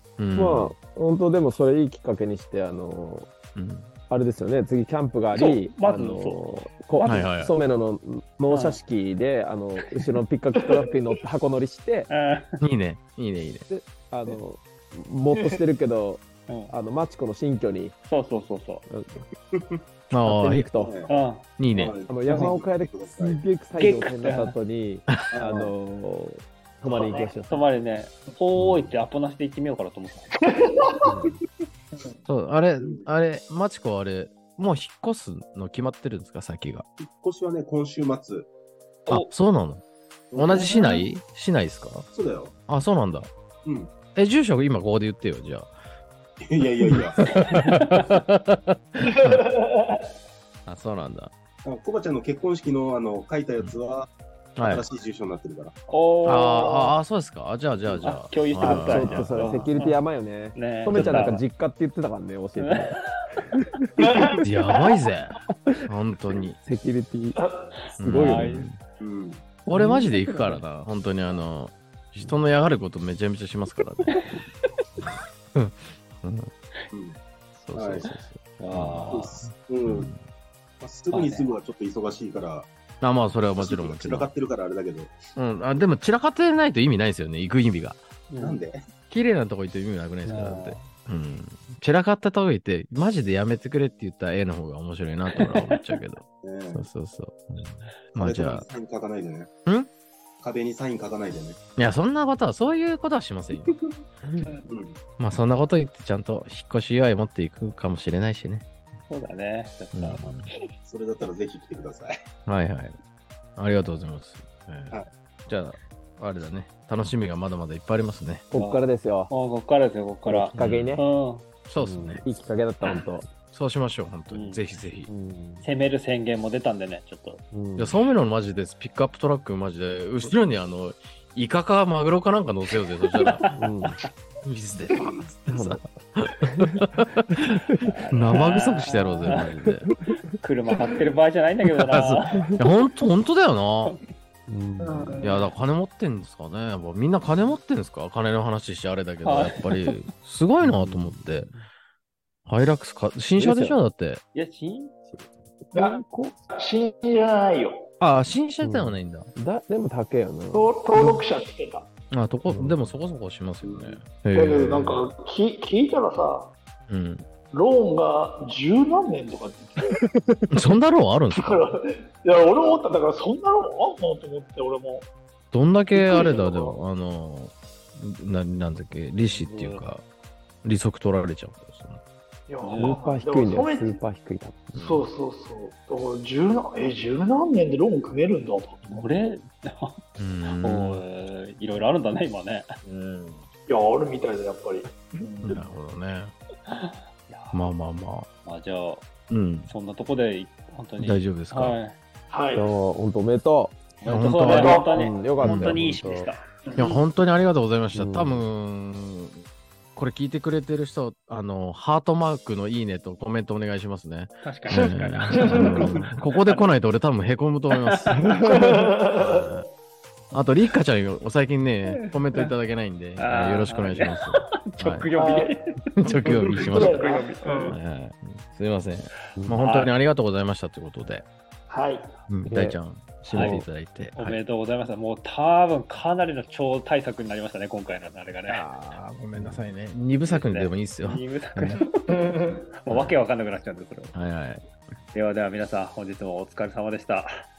うんまあ、本当でもそれいいきっかけにして、あの、うんあれですよね、次キャンプがあそうり、まずあのそこう、まずはいはいはいソメノの納車式で、あの後ろのピックアップトラックに乗って箱乗りして、ういいね、いいね、いいね。あのぼーっとしてるけど、んうんあのマチコの新居にそうそうそうそう。うんあ勝あ、手にい行くと、うんいね。あの山岡屋ですっげえ臭い状態になった後に、あの泊まりに行きましょう。泊まりね、おーいってアポなしで行ってみようかなと思ってそう、あれ、あれ、マチコ、あれ、もう引っ越すの決まってるんですか、先が。引っ越しはね、今週末。あお、そうなの同じ市内市内ですかそうだよ。あ、そうなんだ。うん。え、住所今ここで言ってよ、じゃいやいやいや。 あ。あ、そうなんだ。コバちゃんの結婚式のあの書いたやつはは、い。あ新しい住所になってるから。おーあ、あ、そうですか。あじゃあ、じゃあ、じゃあ。あ共有してくだちさいょっとそれセキュリティ甘いよね。ねえトメちゃんなんか実家って言ってたからね、教えてもらって。い。やばいぜ。本当に。セキュリティ。すごいよねうん。俺マジで行くからな、本当にあの、人の嫌がることめちゃめちゃしますからね。うんうんそうそうそうそう。あーうん。うんまあすぐにすぐはちょっと忙しいから、あまあ、それはもちろんもち散ろらかん。ってるからあれだけど、うん、あでも散らかってないと意味ないですよね、行く意味が。なんで綺麗なとこ行って意味なくないですから、だって。うん。散らかったとこ行って、マジでやめてくれって言った絵の方が面白いなと俺は思っちゃうけ ど。ねそうそうそう。うんまあじゃあ、壁にサイン書かないでね。ん壁にサイン書かないでね。いや、そんなことは、そういうことはしませんよ。うん。まあ、そんなこと言って、ちゃんと引っ越し祝い持っていくかもしれないしね。そうだね。ちょっうとんそれだったらぜひ来てください。はいはい。ありがとうございます。えーはいじゃあ、あれだね。楽しみがまだまだいっぱいありますね。こっからですよ。あこっからですよ、こっから。きっかけにね。うそうですね。うんいいきっかけだった、本そうしましょう、本当に。うんぜひぜひ。当。いうんん。攻める宣言も出たんでね、ちょっと。うんや、そうめのマジです。ピックアップトラックマジで、後ろにあの、イカかマグロかなんか乗せようぜ、そした ら。うん。水で。そうだ生臭くしてやろうぜ、マジで。車買ってる場合じゃないんだけど な。いや、ほんと、ほんとだようんな。いや、だから金持ってんですかね。やっぱみんな金持ってんですか金の話してあれだけど、はいやっぱり、すごいなと思って。ハイラックスか、新車でしょだって。いや、新いや信じらないよ。あ、新車ではないんだ。だでも高いよな。登登録者って言ってた。あ、とこ、うんでもそこそこしますよね。だけどなんへかき聞いたらさ、え、うん。 ローンが十何年とかって言ってそんなローンあるんですたか、から いや、俺も思った、だからそんなローンあんのと思って、俺も。どんだけあれびっくりしただ、でも、あの、ななんだっけ、利子っていうか、利息取られちゃうんですよね。いや、スススーパー低いんだよ、スーパー低いだ。そうそうそう。だから十何、え、十何年でローン組めるんだと思って。俺、うーんおーいろいろあるんだね、今ね。うんいや、あるみたいだ、やっぱり。なるほどね。いやまあまあまあ。まあ、じゃあ、うん。そんなとこで、本当に。大丈夫ですか、はい。はい。今日は本当おめでとや本当本当そうね本当う。に、うん、よかった。本当にいい日でした。いや、本当にありがとうございました。うん多分、これ聞いてくれてる人、あの、ハートマークのいいねとコメントお願いしますね。確かに確かに。えー ここで来ないと俺多分へこむと思い ます。あと、リッカちゃんよ、最近ね、コメントいただけないんで、あーよろしくお願いし ます。直は読いみはでい。直読みしまし直読みうた。んはいはいすいません。まあ、本当にありがとうございましたということで、はい。うん大ちゃん、締めていただいて。おはいめでとうございました。もう多分かなりの超対策になりましたね、今回のあれがね。あーごめんなさいね。二部作にでもいいですよ。二部作ね もうわけわかんなくなっちゃうんで、それは。はいはい。ではでは皆さん、本日もお疲れ様でした。